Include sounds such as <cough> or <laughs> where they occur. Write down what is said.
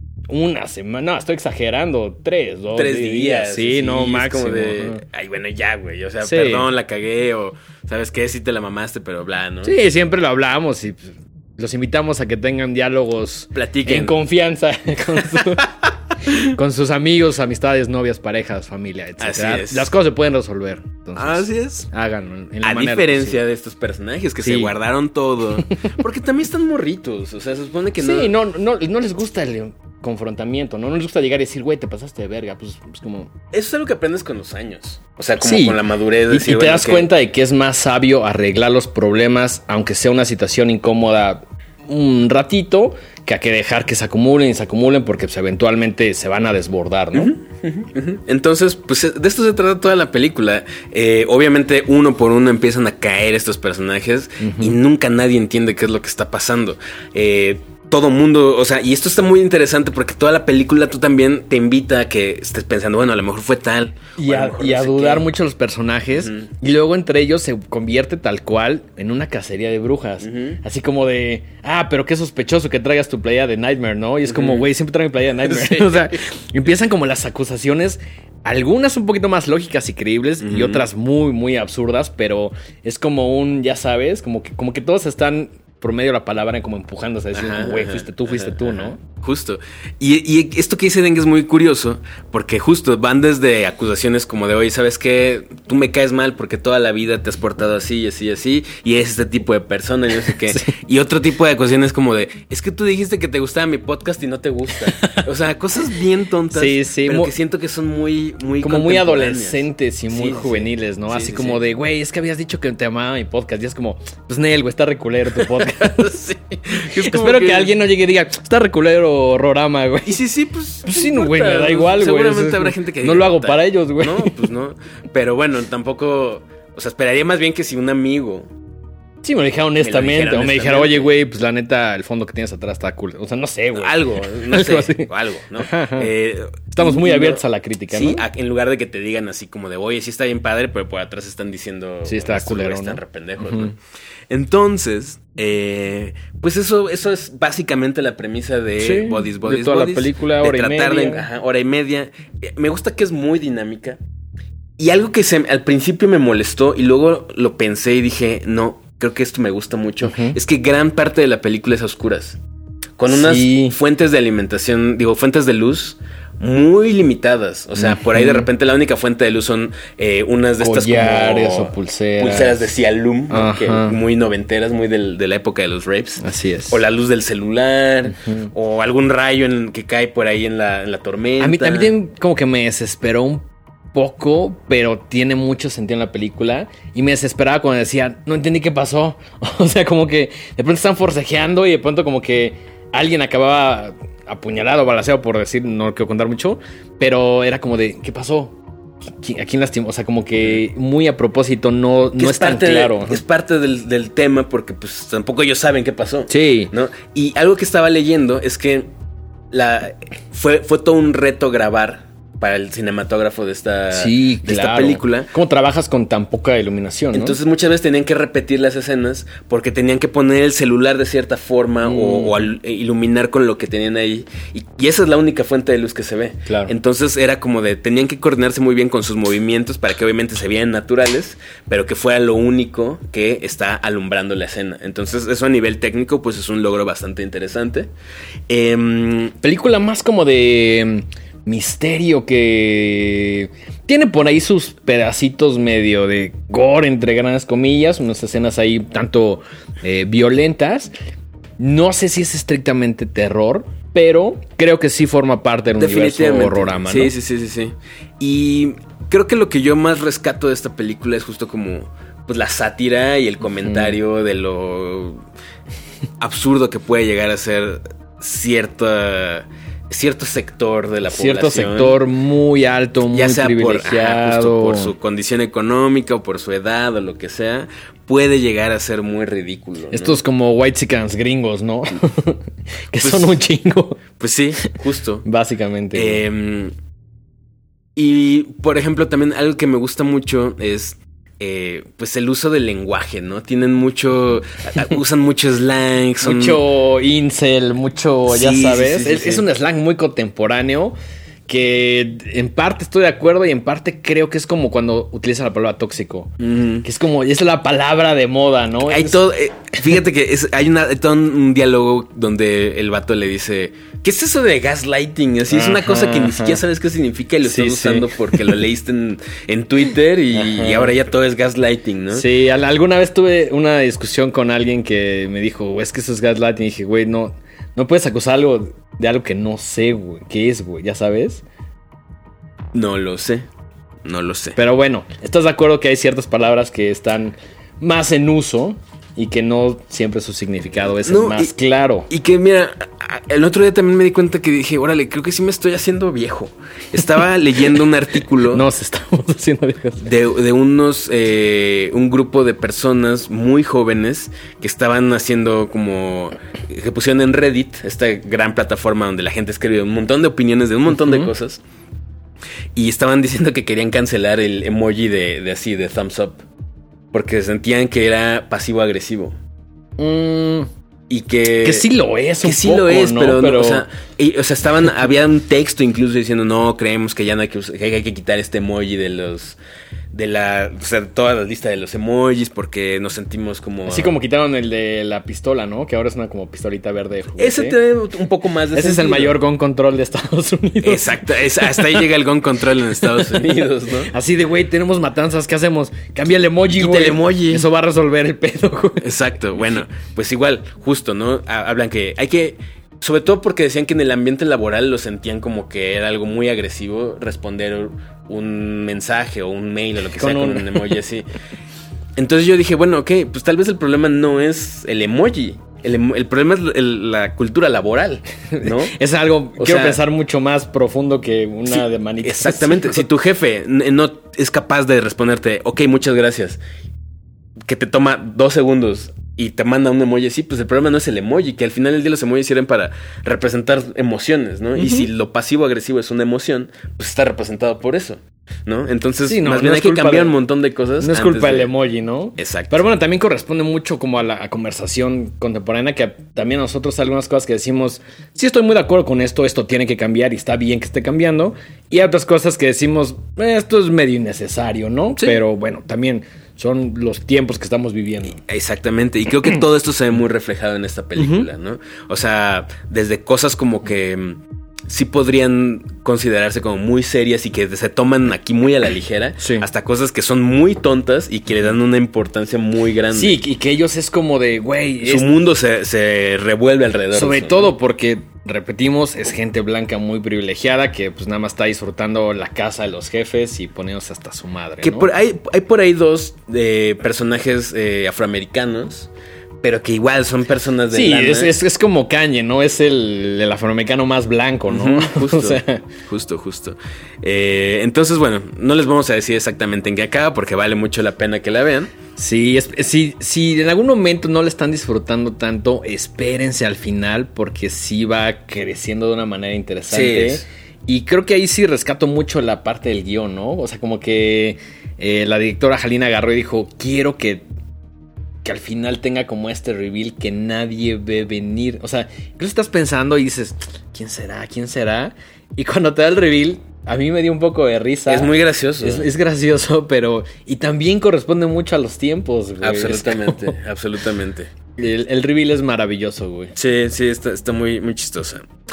una semana. No, estoy exagerando. Tres, dos tres días. Sí, no, máximo. como de, ay, bueno, ya, güey. O sea, Sí. perdón, la cagué. O, ¿sabes qué? Sí te la mamaste, pero bla, ¿no? Sí, siempre lo hablamos y pues, los invitamos a que tengan diálogos Platiquen. en confianza <laughs> con, su- <laughs> con sus amigos, amistades, novias, parejas, familia, etc. Así es. Las cosas se pueden resolver. Entonces, Así es. háganlo. en la A manera diferencia posible. de estos personajes que Sí. se guardaron todo. <laughs> Porque también están morritos. O sea, se supone que no. Sí, no, no, no les gusta el confrontamiento, ¿no? No les gusta llegar y decir, güey, te pasaste de verga. Pues, pues como. Eso es algo que aprendes con los años. O sea, como Sí. con la madurez. de Y, decir, y te bueno, das que- cuenta de que es más sabio arreglar los problemas, aunque sea una situación incómoda un ratito, que a que dejar que se acumulen y se acumulen porque pues, eventualmente se van a desbordar, ¿no? Entonces, pues de esto se trata toda la película. Eh, obviamente, uno por uno empiezan a caer estos personajes y nunca nadie entiende qué es lo que está pasando. Eh, todo mundo, o sea, y esto está muy interesante porque toda la película tú también te invita a que estés pensando, bueno, a lo mejor fue tal. Y a, mejor y no a sé dudar qué. mucho los personajes. Y luego entre ellos se convierte tal cual en una cacería de brujas. Así como de, ah, pero qué sospechoso que traigas tu playa de Nightmare, ¿no? Y es como, güey, siempre traigo mi playa de <laughs> Nightmare. Sí. <laughs> o sea, empiezan como las acusaciones. Algunas un poquito más lógicas y creíbles y otras muy, muy absurdas, pero es como un, ya sabes, como que, como que todos están por medio de la palabra como empujándose a decir, güey, fuiste tú, fuiste ajá, tú. ¿no? Justo. Y, y esto que dice Deng es muy curioso, porque justo van desde acusaciones como de, oye, ¿sabes qué? Tú me caes mal porque toda la vida te has portado así y así y así, y es este tipo de persona y no sé qué. <laughs> Sí. Y otro tipo de acusaciones como de, es que tú dijiste que te gustaba mi podcast y no te gusta. <laughs> O sea, cosas bien tontas, Sí, sí, pero que siento que son muy, muy Como muy adolescentes y muy Sí, juveniles, ¿no? Sí, Así sí, como de, güey, es que habías dicho que te amaba mi podcast. Y es como, pues Nel, güey, está reculero tu podcast. <laughs> Sí. Es Espero que... alguien no llegue y diga, está reculero Rorama, güey. Y sí, sí, pues. Pues ¿qué sí, no, güey, me da igual, güey. Seguramente habrá gente que no diga, lo hago para ellos, güey. No, pues no. Pero bueno, tampoco. O sea, esperaría más bien que si un amigo. Sí, me lo dijera honestamente. dijera o me dijera, oye, güey, pues la neta, el fondo que tienes atrás está cool. O sea, no sé, güey. Algo, <laughs> no Algo sé. así. o Algo, ¿no? Ajá, ajá. Eh, Estamos muy abiertos a la crítica, Sí, ¿no? a- en lugar de que te digan así como de, oye, sí está bien padre, pero por atrás están diciendo. Sí, está "Estos culero, Están ¿no?" re pendejos, Ujú. ¿no? Entonces, eh, pues eso, eso es básicamente la premisa de Sí, Bodies, de Bodies, toda la película, de hora y tratar de- media. ajá, hora y media. Eh, Me gusta que es muy dinámica. Y algo que se, al principio me molestó y luego lo pensé y dije, no, creo que esto me gusta mucho, es que gran parte de la película es a oscuras. Con unas Sí. fuentes de alimentación, digo, fuentes de luz muy limitadas. O sea, por ahí de repente la única fuente de luz son eh, unas de estas como o pulseras. pulseras de Cialum, ¿no? Que muy noventeras, muy del- de la época de los rapes. Así es. O la luz del celular, o algún rayo en, que cae por ahí en la, en la tormenta. A mí también como que me desesperó un poco, pero tiene mucho sentido en la película. Y me desesperaba cuando decía, no entendí qué pasó. <laughs> O sea, como que de pronto están forcejeando y de pronto como que alguien acababa apuñalado balaseado por decir, no quiero contar mucho. Pero era como de, ¿qué pasó? ¿Qui- ¿A quién lastimó? O sea, como que muy a propósito, no, no es, tan de- claro. es parte del, del tema porque pues tampoco ellos saben qué pasó. Sí. ¿no? Y algo que estaba leyendo es que la, fue, fue todo un reto grabar para el cinematógrafo de esta, Sí, de esta claro. película. ¿Cómo trabajas con tan poca iluminación? no? Entonces muchas veces tenían que repetir las escenas porque tenían que poner el celular de cierta forma Mm. o, o al- e iluminar con lo que tenían ahí. Y, y esa es la única fuente de luz que se ve. Claro. Entonces era como de, tenían que coordinarse muy bien con sus movimientos para que obviamente se vieran naturales, pero que fuera lo único que está alumbrando la escena. Entonces eso a nivel técnico pues es un logro bastante interesante. Em, Película más como de mm, misterio que tiene por ahí sus pedacitos medio de gore, entre grandes comillas, unas escenas ahí tanto eh, violentas. No sé si es estrictamente terror, pero creo que sí forma parte del universo horrorama, Sí, ¿no? sí, sí, sí, sí. Y creo que lo que yo más rescato de esta película es justo como pues la sátira y el comentario de lo absurdo que puede llegar a ser cierta cierto sector de la Cierto población. sector muy alto, muy ya sea por, ajá, privilegiado. por su condición económica o por su edad o lo que sea, puede llegar a ser muy ridículo. ¿no? Estos como white gringos, ¿no? <laughs> que Pues- son un chingo, Pues sí, justo. <laughs> básicamente. Eh, y por ejemplo, también algo que me gusta mucho es eh, pues el uso del lenguaje, ¿no? Tienen mucho, usan mucho slang, son Mucho incel, mucho, ya Sí, sabes. sí, sí, es, es un slang muy contemporáneo que en parte estoy de acuerdo y en parte creo que es como cuando utiliza la palabra tóxico. Que es como, es la palabra de moda, ¿no? Hay Es- todo, eh, fíjate que es- hay, una, hay todo un diálogo donde el vato le dice, ¿qué es eso de gaslighting? Así es una cosa que ni ajá. siquiera sabes qué significa y lo Sí, estás sí. usando porque lo leíste en, en Twitter y, y ahora ya todo es gaslighting, ¿no? Sí, al- alguna vez tuve una discusión con alguien que me dijo, es que eso es gaslighting. Y dije, güey, no, no puedes acusar algo de algo que no sé, güey. ¿Qué es, güey? Ya sabes. No lo sé, no lo sé. Pero bueno, ¿estás de acuerdo que hay ciertas palabras que están más en uso y que no siempre su significado es el más y- claro? Y que mira, el otro día también me di cuenta que dije, órale, creo que sí me estoy haciendo viejo. Estaba <laughs> leyendo un artículo <laughs> Nos estamos haciendo viejas. de, de unos, eh, un grupo de personas muy jóvenes que estaban haciendo como, que pusieron en Reddit, esta gran plataforma donde la gente escribe un montón de opiniones de un montón de cosas. Y estaban diciendo que querían cancelar el emoji de, de así, de thumbs up. Porque sentían que era pasivo-agresivo. Mm, Y que... que sí lo es, Que un sí poco, lo es, ¿no? pero, no, o sea, y- o sea, estaban, había un texto incluso diciendo, no, creemos que ya no hay que, que hay que quitar este emoji de los, de la, o sea, toda la lista de los emojis porque nos sentimos como... Así como quitaron el de la pistola, ¿no? Que ahora es una como pistolita verde. de juguete. Ese tiene un poco más de Ese es el mayor gun control de Estados Unidos. Exacto, es- hasta ahí llega el gun control en Estados <laughs> Unidos, ¿no? Así de, güey, tenemos matanzas, ¿qué hacemos? Cambia el emoji, güey. el emoji. Eso va a resolver el pedo, güey. Exacto, bueno, pues igual, justo, ¿no? Ha- Hablan que hay que, sobre todo porque decían que en el ambiente laboral lo sentían como que era algo muy agresivo responder un mensaje o un mail o lo que Con sea con un- <laughs> emoji así. Entonces yo dije, bueno, ok, pues tal vez el problema no es el emoji. El, el problema es el- la cultura laboral, <laughs> ¿no? Es algo, O quiero sea, pensar mucho más profundo que una Sí, de manita. Exactamente. Si tu jefe n- no es capaz de responderte, ok, muchas gracias, que te toma dos segundos y te manda un emoji así, pues el problema no es el emoji, que al final del día los emojis sirven para representar emociones, ¿no? Y si lo pasivo-agresivo es una emoción, pues está representado por eso, ¿no? Entonces, Sí, no, más no bien hay que cambiar de- un montón de cosas. No es culpa del de- emoji, ¿no? Exacto. Pero bueno, también corresponde mucho como a la a conversación contemporánea, que también nosotros hay algunas cosas que decimos, sí estoy muy de acuerdo con esto, esto tiene que cambiar y está bien que esté cambiando. Y hay otras cosas que decimos, "Eh, esto es medio innecesario, ¿no? Sí. Pero bueno, también son los tiempos que estamos viviendo. Exactamente, y creo que todo esto se ve muy reflejado en esta película, ¿no? O sea, desde cosas como que mm, sí podrían considerarse como muy serias y que se toman aquí muy a la ligera, Sí. hasta cosas que son muy tontas y que le dan una importancia muy grande. Sí, y que ellos es como de, güey, Su es- mundo se, se revuelve alrededor. Sobre eso, todo ¿no? porque, repetimos, es gente blanca muy privilegiada que pues nada más está disfrutando la casa de los jefes y poniéndose hasta su madre. Que ¿no? por, hay, hay por ahí dos eh, personajes eh, afroamericanos, pero que igual son personas de Sí, lana. es, es- es como Kanye, ¿no? Es el, el afroamericano más blanco, ¿no? <laughs> Justo, o sea, justo, justo. Eh, entonces, bueno, no les vamos a decir exactamente en qué acaba porque vale mucho la pena que la vean. sí, es- si, si en algún momento no le están disfrutando tanto, espérense al final porque sí va creciendo de una manera interesante. Sí, Y creo que ahí sí rescato mucho la parte del guion, ¿no? O sea, como que eh, la directora Jalina agarró y dijo, quiero que que al final tenga como este reveal que nadie ve venir. O sea, incluso estás pensando y dices, ¿quién será? ¿Quién será? Y cuando te da el reveal, a mí me dio un poco de risa. Es muy gracioso. Es, es gracioso, <laughs> pero. Y también corresponde mucho a los tiempos, güey. absolutamente, como- <laughs> absolutamente. El, el reveal es maravilloso, güey. Sí, sí, está, está muy, muy chistosa.